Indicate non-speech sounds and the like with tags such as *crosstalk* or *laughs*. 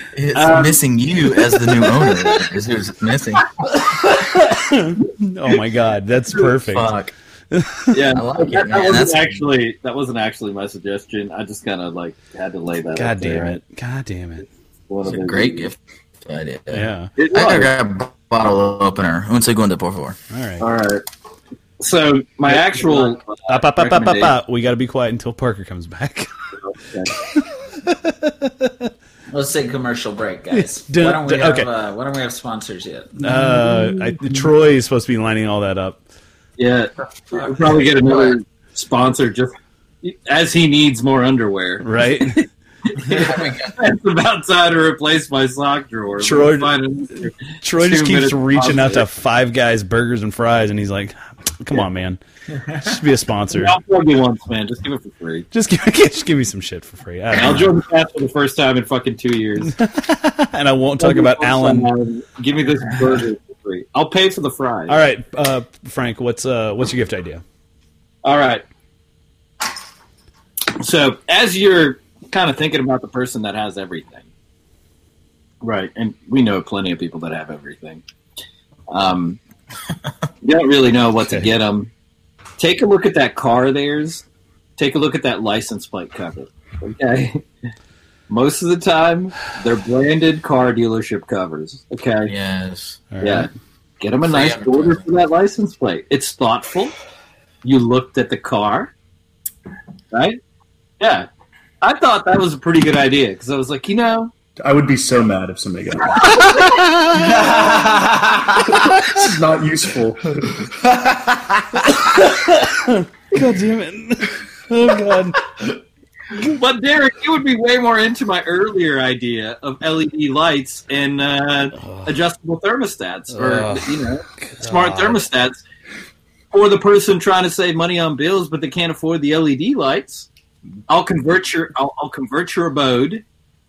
It's Um, missing you as the new owner. Is who's missing? oh my god, that's perfect. Fuck. Yeah, I like it, that, that man. wasn't That's- actually that wasn't actually my suggestion. I just kind of like had to lay that. God out there. damn it. God damn it. One It's of a the- great gift idea. Yeah. It I gotta was. grab a bottle opener. Un segundo, por favor. All right. All right. So my actual Up, up, up, up, up, up. We got to be quiet until Parker comes back. *laughs* Let's take a commercial break, guys. Dun- why don't we dun- have okay. uh, Why don't we have sponsors yet? Uh, I, Troy is supposed to be lining all that up. yeah, we'll probably get another sponsor just as he needs more underwear. *laughs* Right? It's about time to replace my sock drawer. Let me Troy- find another- Troy just Two keeps minutes reaching out to positive. Five Guys Burgers and Fries, and he's like, come on, man. Just be a *laughs* sponsor. I'll plug you once, man. Just give it for free. Just give, just give me *laughs* some shit for free. I *clears throat* don't I'll know. join the cast for the first time in fucking two years. *laughs* And I won't talk about Alan. All Give me this burger for free. I'll pay for the fries. right, uh, Frank, what's uh, what's your gift idea? All right. So as you're kind of thinking about the person that has everything, right? And we know plenty of people that have everything. Um, you don't really know what to get them. Take a look at that car of theirs. Take a look at that license plate cover. Okay. *laughs* Most of the time, they're branded car dealership covers. Okay. Yes. All right. Yeah. Get him a Free nice advertising. order for that license plate. It's thoughtful. You looked at the car, right? Yeah. I thought that was a pretty good idea because I was like, you know, I would be so mad if somebody got that. This is not useful. *laughs* God damn it. *laughs* Oh, God. but Derek, you would be way more into my earlier idea of LED lights and uh, adjustable thermostats or, Ugh. you know, smart thermostats for the person trying to save money on bills but they can't afford the LED lights. I'll convert your I'll, I'll convert your abode.